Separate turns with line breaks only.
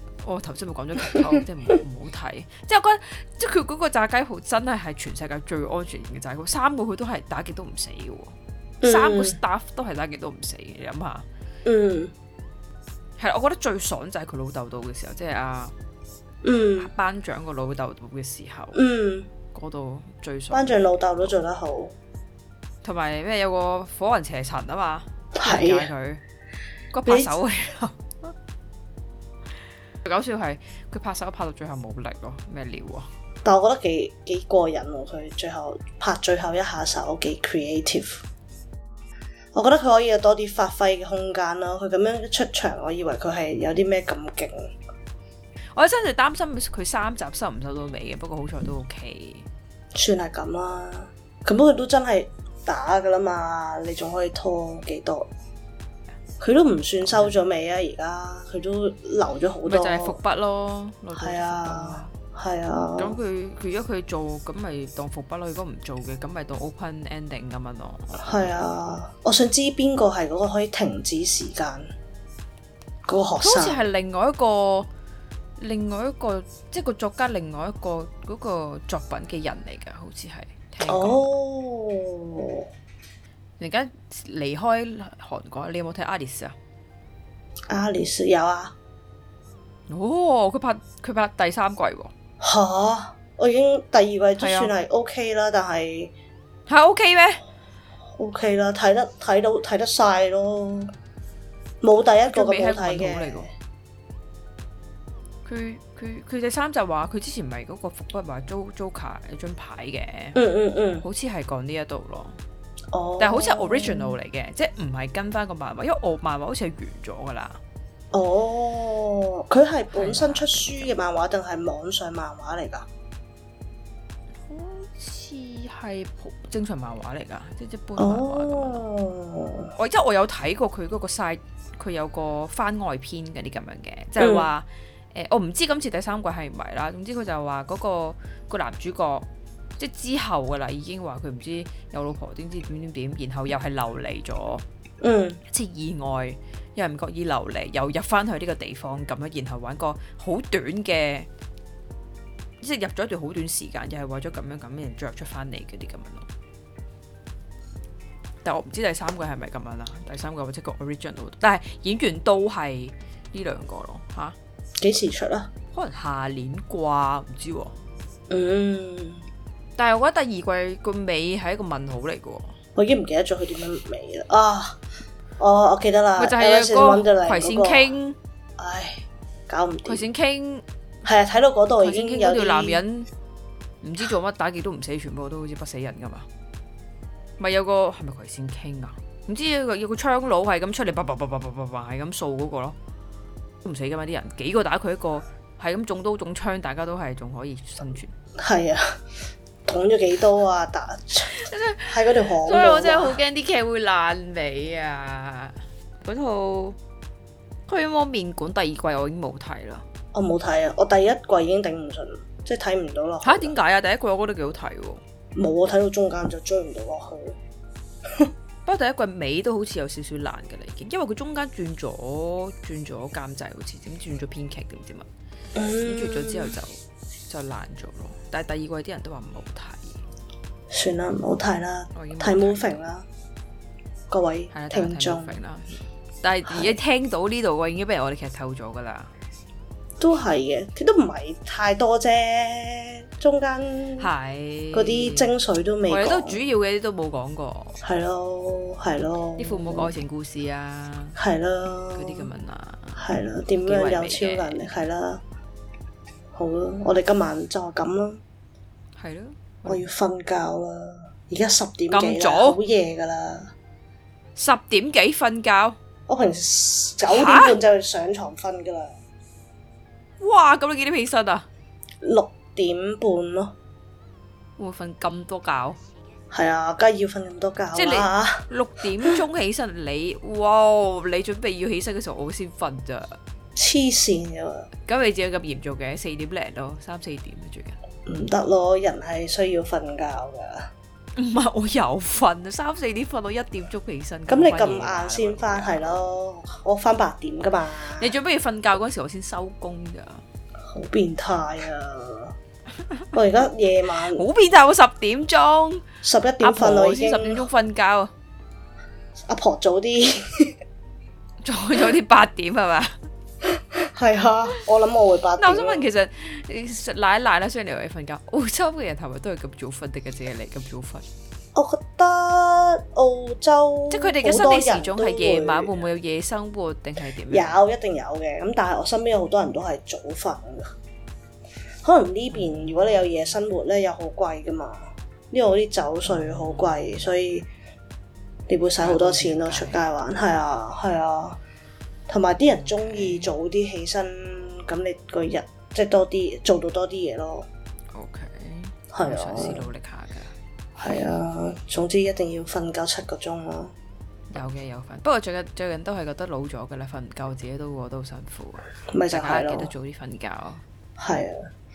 我頭先咪講咗劇 透，即係唔好唔好睇。即係我覺得，即係佢嗰個炸雞鋪真係係全世界最安全嘅炸雞鋪，三個佢都係打極都唔死嘅喎，
嗯
三個 staff 都係打極都唔死嘅，你諗下。
嗯。
係啦，我覺得最爽就係佢老豆到嘅時候，即係阿
嗯
班長個老豆嘅時候，
嗯，
嗰度最熟，
班長老豆都做得好，
同埋咩有個火雲邪神啊嘛，
係
解佢個拍手嚟咯。最搞笑係佢拍手拍到最後冇力咯，咩料啊？
但我覺得幾幾過癮喎！佢最後拍最後一下手幾 creative，我覺得佢可以有多啲發揮嘅空間啦。佢咁樣一出場，我以為佢係有啲咩咁勁，
我真係擔心佢三集收唔收到尾嘅，不過好彩都 OK。
算係咁啦。咁佢都真係打噶啦嘛，你仲可以拖幾多？佢都唔算收咗尾啊！而家佢都留咗好
咪
多，
就係伏筆咯，攞到伏筆
係啊，係啊。
咁佢佢如果佢做咁咪當伏筆咯，如果唔做嘅咁咪當 open ending 咁樣咯。
係啊，我想知邊個係嗰個可以停止時間嗰、個
佢
學
好似
生。
係另外一個，另外一個即係個作家另外一個嗰個作品嘅人嚟㗎，好似係聽講。
哦，
而家離開韓國，你有冇睇 Alice 啊？
阿里斯有啊，
哦，佢拍佢拍第三季喎，
吓，我已經第二季都
係啊
算係 OK 啦，但係
係 OK 咩？
OK 啦，睇得睇到睇得晒咯，冇第一個
佢
咁
尾係
好
個
睇
文好嚟
嘅
㗎。。佢佢佢第三集話佢之前咪嗰個伏筆話 Jo Joker 有張牌嘅，
嗯嗯嗯，
好似係講呢一度咯。
哦，
但係好似係 original 嚟嘅，即係唔係跟翻個漫畫，因為我漫畫好似係完咗噶啦。
哦，佢
啊
係本身出書嘅漫畫定係網上漫畫嚟㗎？
好似係普正常漫畫嚟㗎，即係一般漫畫咁樣。
哦，
我即係我有睇過佢嗰個 side，佢有個番外篇嗰啲咁樣嘅，就係話誒，我唔知今次第三季係唔係啦。總之佢就話嗰、個個男主角即係之後㗎啦，已經話佢唔知有老婆點知點點點，然後又係流離咗，
嗯，
即係意外，又唔覺意流離，又入翻去呢個地方咁樣，然後玩個好短嘅，即係入咗一段好短時間，又係為咗咁樣咁樣着出翻嚟嗰啲咁樣咯。但我唔知第三季係咪咁樣啦，第三季或者個 original，但係演員都係呢兩個咯吓、
幾時出啊？
可能下年啩，唔知喎、
嗯。
但係我覺得第二季個尾係一個問號嚟嘅喎，
我已經唔記得咗佢點樣尾啦。啊，我我記得啦，
咪就
有
係
時
嗰
揾
個
到嚟
葵
嗰
扇
個，
傾，
唉，搞唔
葵
掂。
扇傾。
係啊，睇到嗰度
頭
已
先
經
傾
有
嗰條
啲
男人唔知做乜打極都唔死，全部都好似不死人噶嘛。咪有個係咪葵先傾啊？唔知有個有個槍佬係咁出嚟，叭叭叭叭叭叭叭係咁掃嗰個咯，都唔死噶嘛啲人，幾個打佢一個，係咁中刀中槍，大家都係仲可以生存。
係啊，捅咗幾刀 啊，打喺嗰條巷度
所以我真係
啊。
好驚啲劇會爛尾啊！嗰套《驅魔面館》第二季我已經冇睇啦。
我冇睇啊，我第一季已經頂唔順，即係睇唔到落去。
嚇點解啊？第一季我覺得幾好睇喎，
冇我睇到中間就追唔到落去。
不過第一季尾都好似有少少難嘅啦，已經，因為佢中間轉咗轉咗監製，好似點轉咗編劇定唔知乜，
嗯
轉咗之後就就爛咗咯。但係第二季啲人都話唔好睇，
算啦，唔好睇啦，
我已經冇
睇 moving 啦，各位
係啦，啊睇
聽眾
睇啦。但係而家聽到呢度嘅已經俾我哋劇透咗㗎啦，
都係嘅，佢都唔係太多啫，中間。
係
嗰啲精髓都未
我哋都主
講，
要嘅都冇講過，
係咯，係咯，
啲父母嘅愛情故事啊，
係咯，
嗰啲咁樣啊，
係咯，點樣有超能力係啦，好啦，我哋今晚就咁啦，
嗯係咯，
我要瞓覺啦，而家十點幾
咁
啦，
早
好夜噶啦，
十點幾瞓覺，
我平時九點半就上床瞓噶啦，
哇！咁你幾點起身啊？
六點半咯，
會唔會瞓咁多覺？
係啊，梗係要瞓咁多覺
即係
啦，
六點鐘起身，你哇！你準備要起身嘅時候，我先瞓咋。
黐線噶嘛，
咁你只有咁嚴重嘅，四點零咯，三四點啊最近。
唔得咯，人係需要瞓覺噶。
唔係我又瞓，啊三四點瞓到一點鐘起身。
咁你咁晏先翻係咯，我翻八點噶嘛，
你準備要瞓覺嗰時，我先收工咋。
好變態啊！我而家夜晚
好變態！我十點鐘，
十一點
阿
瞓咯，
婆
已
先
經
十點鐘瞓覺啊，
阿婆早啲
再咗啲八點係嘛？
係啊，我諗我會八
但
點
我想
咯
問，。其實其實奶奶啦，雖然你話你瞓覺，澳洲嘅人係咪都係咁早瞓定係淨係你咁早瞓？
我覺得澳洲
即係佢哋嘅
好
生
多
理時
人
鐘
都
係夜晚，會
會
唔會有夜生活定係點樣？
有一定有嘅，咁但係我身邊有好多人都係早瞓㗎可能呢邊如果你有夜生活咧，又好貴噶嘛。呢度啲酒税好貴，所以你會使好多錢咯，出街
嗯
玩係啊係啊。同埋啲人中意早啲起身，咁你個日即係多啲做到多啲嘢咯。
O K，
係啊
我嘗試努力下㗎。
係啊，總之一定要瞓夠七個鐘咯。
有嘅有瞓，不過最近最近都係覺得老咗㗎啦，瞓唔夠自己都覺得好辛苦。啊
咪就
大
係
家記
咯
得，早啲瞓覺。
係啊，